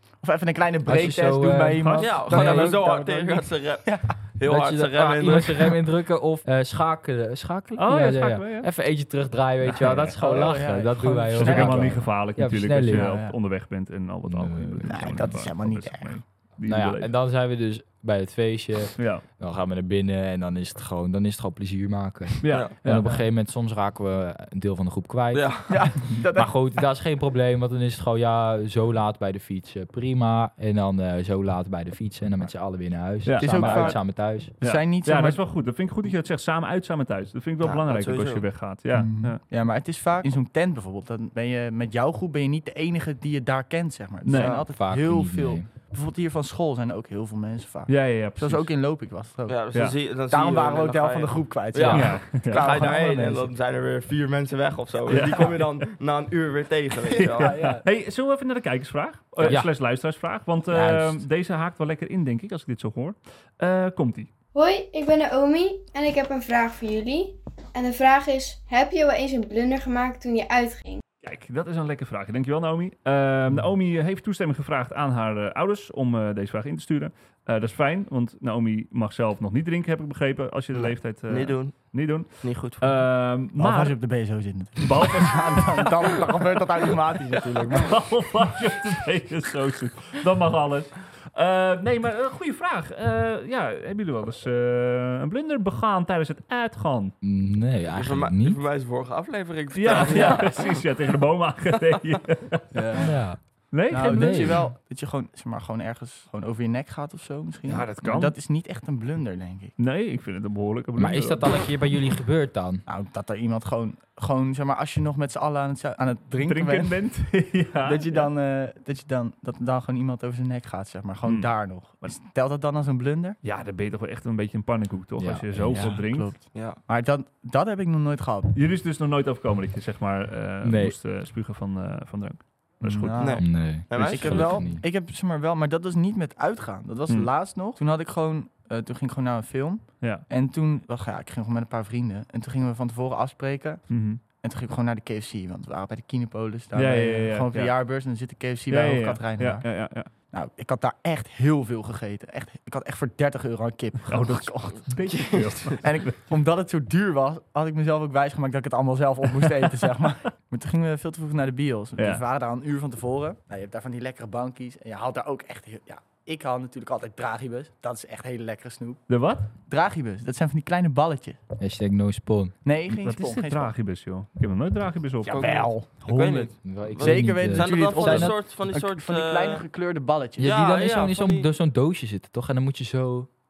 Of even een kleine breaktest zo, doen eh, bij iemand. Ja, Dan gewoon heb even ik zo dat hard dan tegen niet. dat ze rem. Heel dat hard je ze de- ah, rem iemand in. zijn rem indrukken of eh, schakelen. Schakelen? Oh, ja, schakelen, ja. Even eentje terugdraaien, weet je wel. Dat is gewoon Oh, ja, lachen. ja. Dat doen Gewoon wij heel Dat is ook Ja, helemaal vaak. niet gevaarlijk Ja, natuurlijk als je versnelling. op Ja, ja. onderweg bent en al wat Nee. andere. dingen. Nee, gewoon dat niet is waar. helemaal Dat niet is- erg. nee. Die Nou ja, wil en dan zijn we dus bij het feestje. Ja. Dan gaan we naar binnen en dan is het gewoon, dan is het gewoon plezier maken. Ja. Ja. En op een gegeven moment, soms raken we een deel van de groep kwijt. Ja. Maar goed, dat is geen probleem, want dan is het gewoon, ja, zo laat bij de fiets, eh, prima. En dan eh, zo laat bij de fiets en dan met z'n allen weer naar huis. Ja. Het is samen ook uit, vaak- samen thuis. We Ja. zijn niet Ja, zomaar- dat is wel goed. Dat vind ik goed dat je dat zegt. Samen uit, samen thuis. Dat vind ik wel Ja, belangrijk dat ook als je sowieso. weggaat. Ja. Mm. Mhm. ja. Ja, maar het is vaak in zo'n tent bijvoorbeeld. Dan ben je met jouw groep ben je niet de enige die je daar kent, zeg maar. Er Nee. zijn altijd Vaak heel niet, veel. nee. Bijvoorbeeld hier van school zijn er ook heel veel mensen vaak. Ja, ja, ja, precies. Zoals ook in Lopik was het ook. Ja, dus Ja. Dan zie, dan zie je Daarom hem en waren we ook dan de helft ga van je- de groep kwijt. Ja. zeg maar. Ja. Ja. Dan ga je gewoon daarheen allemaal en mensen. dan zijn er weer vier mensen weg of zo. En die kom je dan na een uur weer tegen, weet je wel. Hey, zullen we even naar de kijkersvraag? Eh, Ja. Slash luisteraarsvraag. Want eh, Juist. deze haakt wel lekker in, denk ik, als ik dit zo hoor. Eh, Komt-ie. Hoi, ik ben Naomi en ik heb een vraag voor jullie. En de vraag is, heb je wel eens een blunder gemaakt toen je uitging? Kijk, dat is een lekkere vraag. Dankjewel, Naomi. Eh, Naomi heeft toestemming gevraagd aan haar eh, ouders om eh, deze vraag in te sturen. Eh, dat is fijn, want Naomi mag zelf nog niet drinken, heb ik begrepen, als je de leeftijd eh, Niet doen, niet doen. niet goed Eh, voor Dus Ehm, Maar als je maar, op de BSO zit natuurlijk. behalve dan, dan, dan gebeurt dat automatisch natuurlijk. Maar Behalve als je op de BSO zit. Dan mag alles. Eh, nee, maar een goede vraag. Eh, ja, hebben jullie wel eens eh, een blunder begaan tijdens het uitgaan? Nee, voor, eigenlijk mij, niet. voor mij is de vorige aflevering Ja, verteld. ja, precies. Ja, tegen de boom aangereden. Ja. Nee, nou, geen dat blunder? je wel dat je gewoon, zeg maar, gewoon ergens gewoon over je nek gaat of zo misschien. Ja, dat Maar kan. dat is niet echt een blunder, denk ik. Nee, ik vind het een behoorlijke blunder. Maar is dat dan een keer bij jullie gebeurd dan? Nou, dat er iemand gewoon, gewoon zeg maar, als je nog met z'n allen aan het, zu- aan het drinken, Drinken bent, bent? ja. dat je dan, eh, dat je dan, dat dan gewoon iemand over zijn nek gaat, zeg maar. Gewoon Hmm. daar nog. Maar- Telt dat dan als een blunder? Ja, dan ben je toch wel echt een beetje een pannenkoek, toch? Ja. Als je zoveel Ja, drinkt. klopt. Ja. Maar dat, dat heb ik nog nooit gehad. Jullie is het dus nog nooit overkomen dat je, zeg maar, eh, Nee. moest eh, spugen van, eh, van drank. Dat is goed. Nou, Nee. Nee. Dus En wij- ik heb gelukkig wel, niet. ik heb zeg maar wel, maar dat was niet met uitgaan. Dat was Hmm. laatst nog. Toen had ik gewoon, eh, toen ging ik gewoon naar een film. Ja. En toen, wacht, ja, ik ging gewoon met een paar vrienden. En toen gingen we van tevoren afspreken. Mhm. En toen ging ik gewoon naar de KFC, want we waren bij de Kinepolis. Daar Ja, bij, ja, ja, eh, ja, gewoon op de ja. jaarbeurs en dan zit de KFC Ja, bij ja, ja, ja. Ja, Katrijnen. ja, ja, ja. Nou, ik had daar echt heel veel gegeten. Echt, ik had echt voor 30 euro aan kip Oh, dat is gekocht. een beetje veel. En ik, omdat het zo duur was, had ik mezelf ook wijsgemaakt dat ik het allemaal zelf op moest eten, zeg maar. Maar toen gingen we veel te vroeg naar de bios. Ja. We waren daar een uur van tevoren. Nou, je hebt daar van die lekkere bankies. En je haalt daar ook echt... Heel, ja, ik haal natuurlijk altijd dragibus. Dat is echt hele lekkere snoep. De wat? Dragibus, dat zijn van die kleine balletjes. Hashtag no spawn. Nee, geen Wat spon, is dit geen spon. dragibus, joh? Ik heb nog nooit dragibus op. Jawel. Ik weet niet. Wel, ik Zeker weet weten niet, eh, Zijn dat Jullie het dan van die opzetten? soort, van die soort... van die eh, kleine gekleurde balletjes. Ja, die dan Ja, in ja, zo'n in van zo'n- die- zo'n doosje zitten, toch? En dan moet je zo...